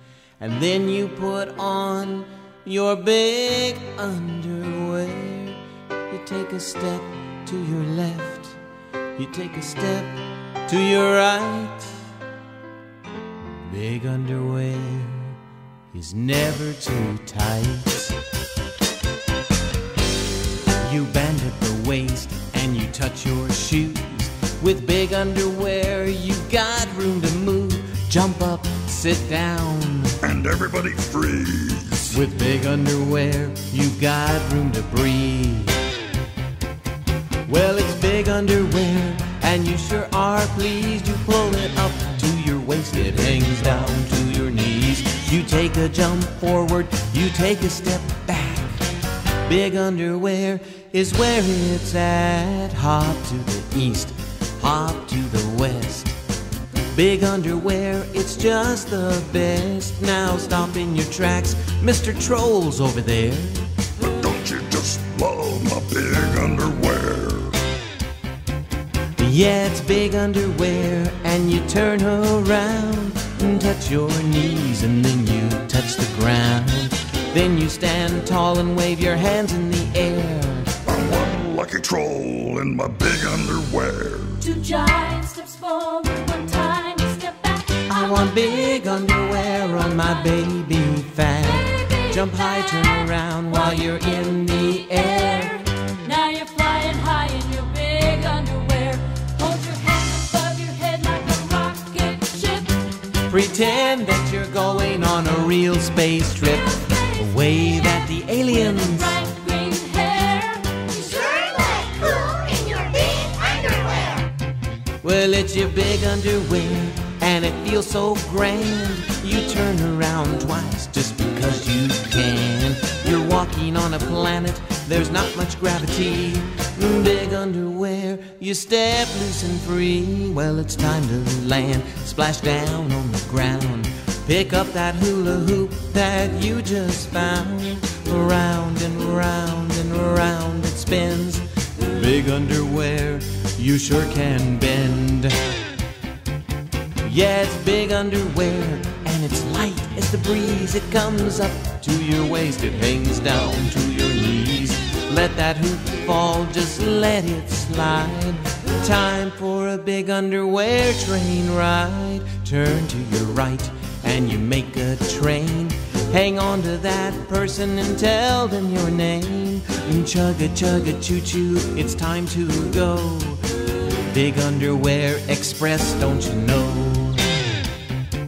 and then you put on your big underwear. You take a step to your left, you take a step to your right. Big underwear is never too tight. You bend at the waist touch your shoes. With big underwear, you got room to move. Jump up, sit down. And everybody freeze. With big underwear, you got room to breathe. Well, it's big underwear, and you sure are pleased. You pull it up to your waist, it hangs down to your knees. You take a jump forward, you take a step back. Big underwear is where it's at. Hop to the east, hop to the west. Big underwear, it's just the best. Now stop in your tracks, Mr. Trolls over there. But don't you just love my big underwear? Yeah, it's big underwear, and you turn around and touch your knees, and then you touch the ground. Then you stand tall and wave your hands in the air. I'm one lucky troll in my big underwear. Two giant steps forward, one tiny step back. I want big underwear on my baby fat. Baby Jump high, turn around while you're in the air. Now you're flying high in your big underwear. Hold your hands above your head like a rocket ship. Pretend that you're going on a real space trip. Wave Well, it's your big underwear, and it feels so grand. You turn around twice just because you can. You're walking on a planet, there's not much gravity. Big underwear, you step loose and free. Well, it's time to land, splash down on the ground. Pick up that hula hoop that you just found. Around and round and round it spins. Big underwear, you sure can bend. Yeah, it's big underwear, and it's light as the breeze. It comes up to your waist, it hangs down to your knees. Let that hoop fall, just let it slide. Time for a big underwear train ride. Turn to your right, and you make a train. Hang on to that person and tell them your name. And chug a chug a choo choo, it's time to go. Big underwear express, don't you know?